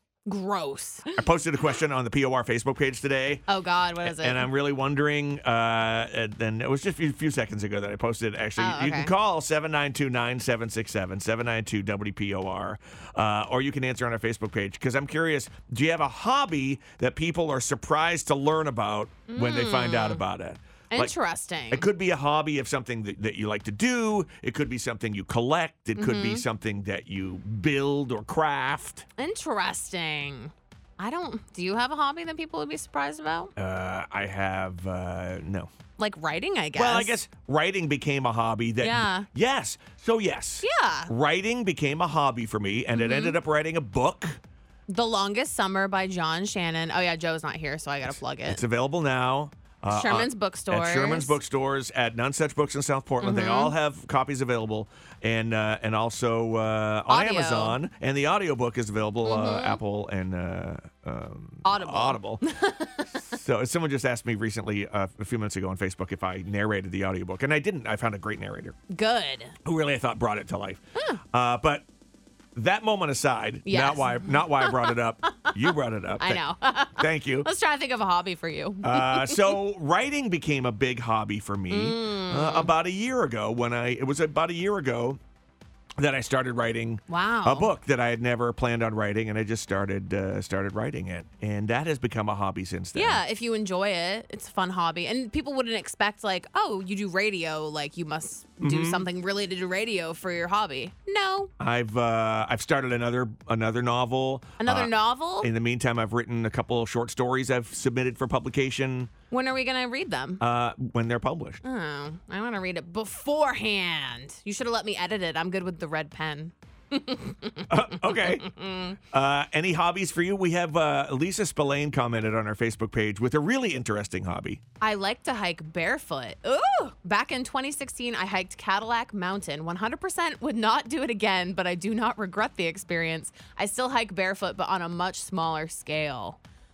Gross. I posted a question on the POR Facebook page today. Oh God, what is it? And I'm really wondering, uh, and then it was just a few- few seconds ago that I posted. Actually, Oh, you can okay. call 792 9767, 792 WPOR, uh, or you can answer on our Facebook page. Because I'm curious, do you have a hobby that people are surprised to learn about when they find Mm. out about it? Like, Interesting. it could be a hobby of something that, that you like to do. It could be something you collect. It Mm-hmm. could be something that you build or craft. Interesting. I don't. Do you have a hobby that people would be surprised about? Uh, I have uh, no. Like writing, I guess. Well, I guess writing became a hobby that. Yeah. Yes. So, yes. Yeah. Mm-hmm. Writing became a hobby for me, and it ended up writing a book. The Longest Summer by John Shannon. Oh yeah, Joe's not here, so I gotta plug it. It's available now. uh, Sherman's on- bookstores. Mm-hmm. At Sherman's bookstores, at None Such Books in South Portland. They all have copies available, and uh, and also uh, on Audio. Mm-hmm. Amazon. And the audiobook is available, uh, Apple and uh, um, Audible. Audible. so someone just asked me recently, uh, a few minutes ago on Facebook, if I narrated the audiobook, and I didn't. I found a great narrator. Good. who really I thought brought it to life. Uh, but that moment aside, not Hmm. Yes. why not why I brought it up. you brought it up. I Thank- know. Thank you. Let's try to think of a hobby for you. Uh, so writing became a big hobby for me uh, Mm. about a year ago when I it was about a year ago that I started writing Wow. a book that I had never planned on writing and I just started uh, started writing it and that has become a hobby since then. yeah, if you enjoy it, it's a fun hobby, and people wouldn't expect like, oh, you do radio, like you must do Mm-hmm. something related to radio for your hobby. No, I've uh, I've started another another novel. another Uh, novel. In the meantime, I've written a couple of short stories I've submitted for publication. when are we gonna read them? uh, when they're published. Oh, I want to read it beforehand. You should have let me edit it. I'm good with the red pen. Okay. uh, any hobbies for you? We have uh, Lisa Spillane commented on our Facebook page with a really interesting hobby. I like to hike barefoot. Ooh! Back in 2016, I hiked Cadillac Mountain. 100% would not do it again, but I do not regret the experience. I still hike barefoot, but on a much smaller scale.